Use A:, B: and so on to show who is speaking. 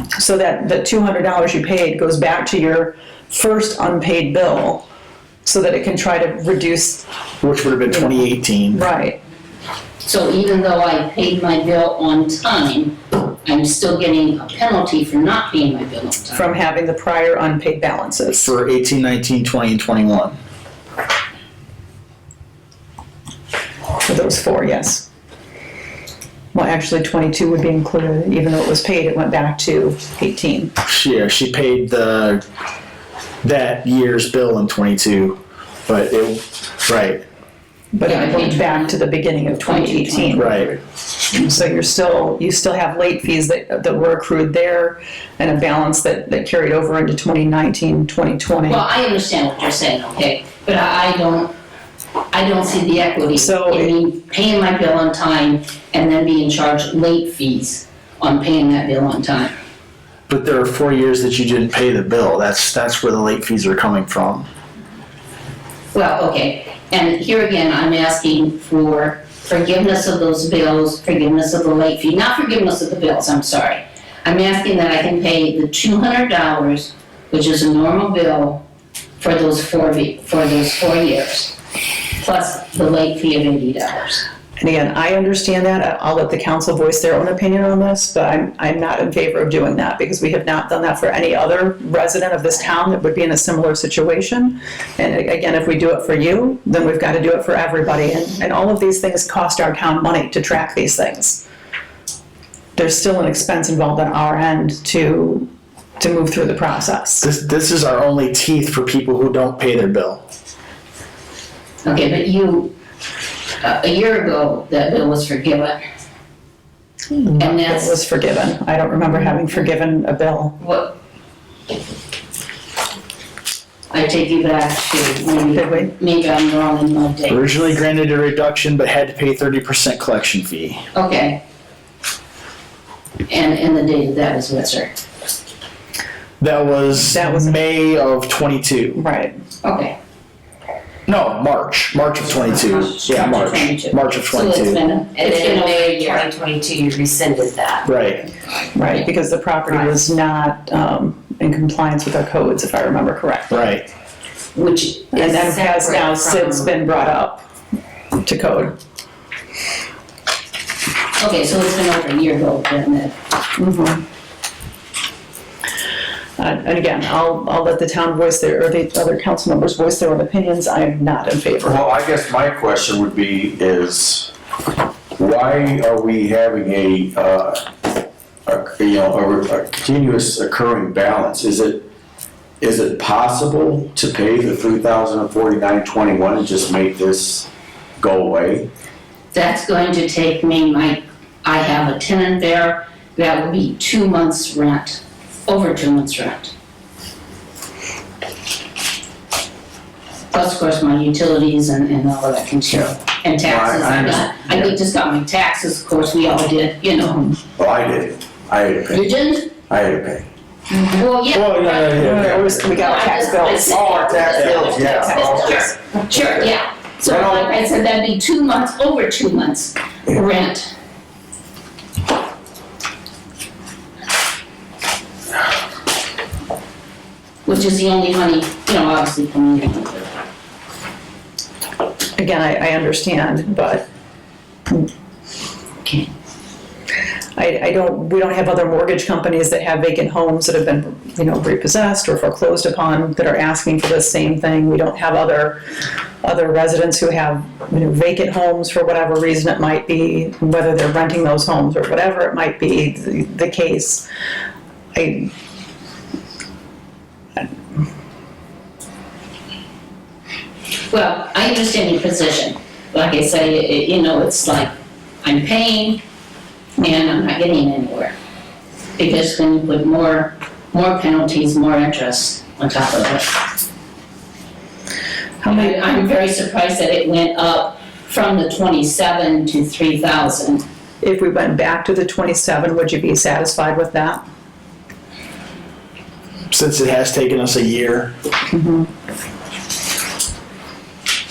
A: So that the two hundred dollars you paid goes back to your first unpaid bill, so that it can try to reduce,
B: which would have been 2018.
A: right,
C: So even though I paid my bill on time, I'm still getting a penalty for not paying my bill on time.
A: from having the prior unpaid balances.
B: For 18, 19, 20, and 21.
A: For those four, yes. Well, actually, twenty-two would be included, even though it was paid, it went back to eighteen.
B: Yeah, she paid the that year's bill in 22, but it right,
A: But
C: Yeah,
A: it
C: I
A: went
C: paid
A: back to the beginning of twenty eighteen.
B: right.
A: So you're still, you still have late fees that, that were accrued there and a balance that, that carried over into 2019, 2020.
C: Well, I understand what you're saying, okay, but I I don't, I don't see the equity
A: So-
C: in me paying my bill on time and then being charged late fees on paying that bill on time.
B: But there are four years that you didn't pay the bill. That's that's where the late fees are coming from.
C: Well, okay, and here again, I'm asking for forgiveness of those bills, forgiveness of the late fee, not forgiveness of the bills, I'm sorry. I'm asking that I can pay the two hundred dollars, which is a normal bill, for those four, be- for those four years, plus the late fee of eighty dollars.
A: And again, I understand that. I- I'll let the council voice their own opinion on this, but I'm, I'm not in favor of doing that because we have not done that for any other resident of this town that would be in a similar situation. And a- again, if we do it for you, then we've got to do it for everybody. And, and all of these things cost our town money to track these things. There's still an expense involved on our end to, to move through the process.
B: This this is our only teeth for people who don't pay their bill.
C: Okay, but you, uh, a a year ago, that bill was forgiven. And
A: It
C: that's
A: was forgiven. I don't remember having forgiven a bill.
C: what. I take you back to
A: Did
C: maybe,
A: we?
C: maybe I'm wrong in my date.
B: Originally granted a reduction, but had to pay 30% collection fee.
C: Okay. And, and the date of that was what, sir?
B: That was
A: That was-
B: May of 22.
A: Right.
C: Okay.
B: No, March. March of 22. Yeah, March.
C: 22.
B: March of
C: So
B: 22.
C: it's been,
D: And
C: it's
D: then
C: been
D: in
C: over a
D: May
C: year.
D: twenty twenty-two, you rescinded that.
B: Right.
A: Right, because the property was not um, in compliance with our codes, if I remember correctly.
B: Right.
C: Which,
A: And that has now
D: Separate
A: since
D: from-
A: been brought up to code.
C: okay, so it's been over a year ago then, that-
A: Mhm. Uh, And again, I'll, I'll let the town voice their, or the other council members voice their own opinions. I am not in favor.
E: Well, I guess my question would be is, why are we having a, uh, a, you know, a- a continuous occurring balance? Is it, is it possible to pay the three thousand and forty-nine twenty-one and just make this go away?
C: That's going to take me, my, I have a tenant there, that would be two months' rent, over two months' rent. Plus, of course, my utilities and, and all of that can share, and taxes.
E: Right, I
C: got- I could- just got my taxes, of course, we all did, you know.
E: Well, I did, I had to pay,
C: You didn't?
E: I had to pay.
C: Well, yeah.
B: Well, yeah, yeah, yeah.
A: It was- We got tax bills.
C: Oh,
E: tax bills, yeah,
C: Sure, sure, yeah. So
E: Well-
C: like I said, that'd be two months, over two months' rent. which is the only money, you know, obviously from the
A: Again, I, I understand, but
C: Okay.
A: I, I don't, we don't have other mortgage companies that have vacant homes that have been, you know, repossessed or foreclosed upon that are asking for the same thing. We don't have other, other residents who have, you know, vacant homes for whatever reason it might be, whether they're renting those homes or whatever it might be the, the case. I,
C: Well, I understand your position. Like I say, it- you know, it's like, I'm paying and I'm not getting anywhere. Because then you put more, more penalties, more interest on top of it.
A: how many,
C: I- I'm very surprised that it went up from the twenty-seven to three thousand.
A: if we went back to the twenty-seven, would you be satisfied with that?
B: Since it has taken us a year.